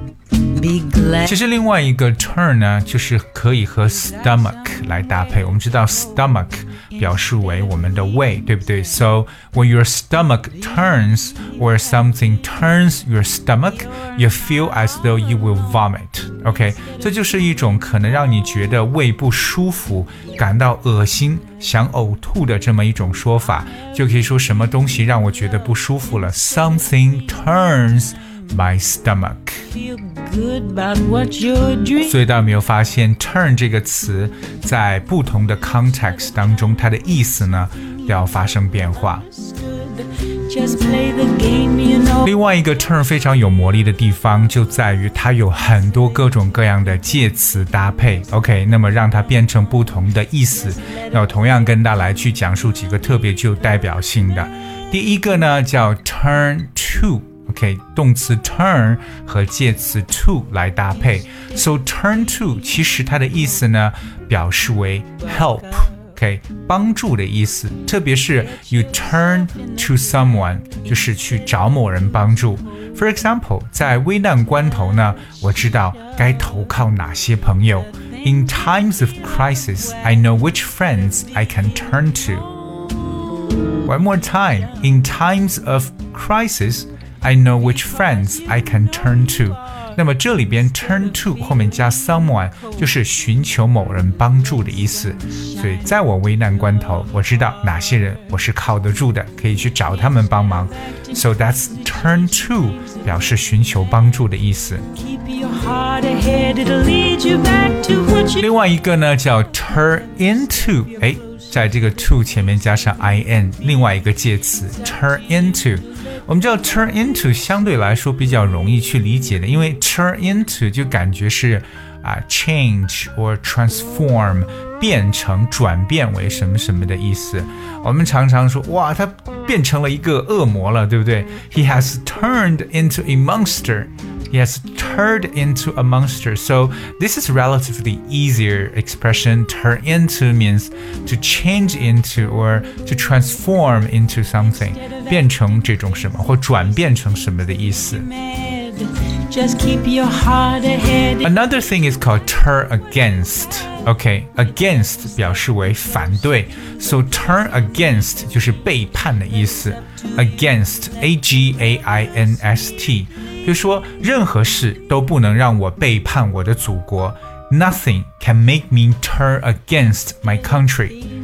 其实另外一个 turn 呢，就是可以和 stomach 来搭配。我们知道 stomach 表示为我们的胃，对不对？So when your stomach turns or something turns your stomach, you feel as though you will vomit. OK，这就是一种可能让你觉得胃不舒服、感到恶心、想呕吐的这么一种说法，就可以说什么东西让我觉得不舒服了。Something turns。My stomach. Feel good about what you're doing. 所以大家有没有发现 “turn” 这个词在不同的 context 当中，它的意思呢都要发生变化。另外一个 turn 非常有魔力的地方就在于它有很多各种各样的介词搭配。OK，那么让它变成不同的意思。那我同样跟大家来去讲述几个特别具有代表性的。第一个呢叫 turn to。给动词 turn 和介词 to 来搭配。So turn to 其实它的意思呢，表示为 help。OK，帮助的意思，特别是 you turn to someone，就是去找某人帮助。For example，在危难关头呢，我知道该投靠哪些朋友。In times of crisis，I know which friends I can turn to. One more time，in times of crisis, I know which friends I can turn to。那么这里边 turn to 后面加 someone 就是寻求某人帮助的意思。所以在我危难关头，我知道哪些人我是靠得住的，可以去找他们帮忙。So that's turn to 表示寻求帮助的意思。另外一个呢叫 turn into，哎，在这个 to 前面加上 i n，另外一个介词 turn into。我们知道 turn into 相对来说比较容易去理解的，因为 turn into 就感觉是啊 change or transform 变成转变为什么什么的意思。我们常常说哇，他变成了一个恶魔了，对不对？He has turned into a monster. He has turned into a monster. So this is relatively easier expression. Turn into means to change into or to transform into something，变成这种什么或转变成什么的意思。Just keep your heart ahead. Another thing is called turn against. Okay, against 表示为反对，so turn against 就是背叛的意思。Against, a g a i n s t。就说任何事都不能让我背叛我的祖国，Nothing can make me turn against my country.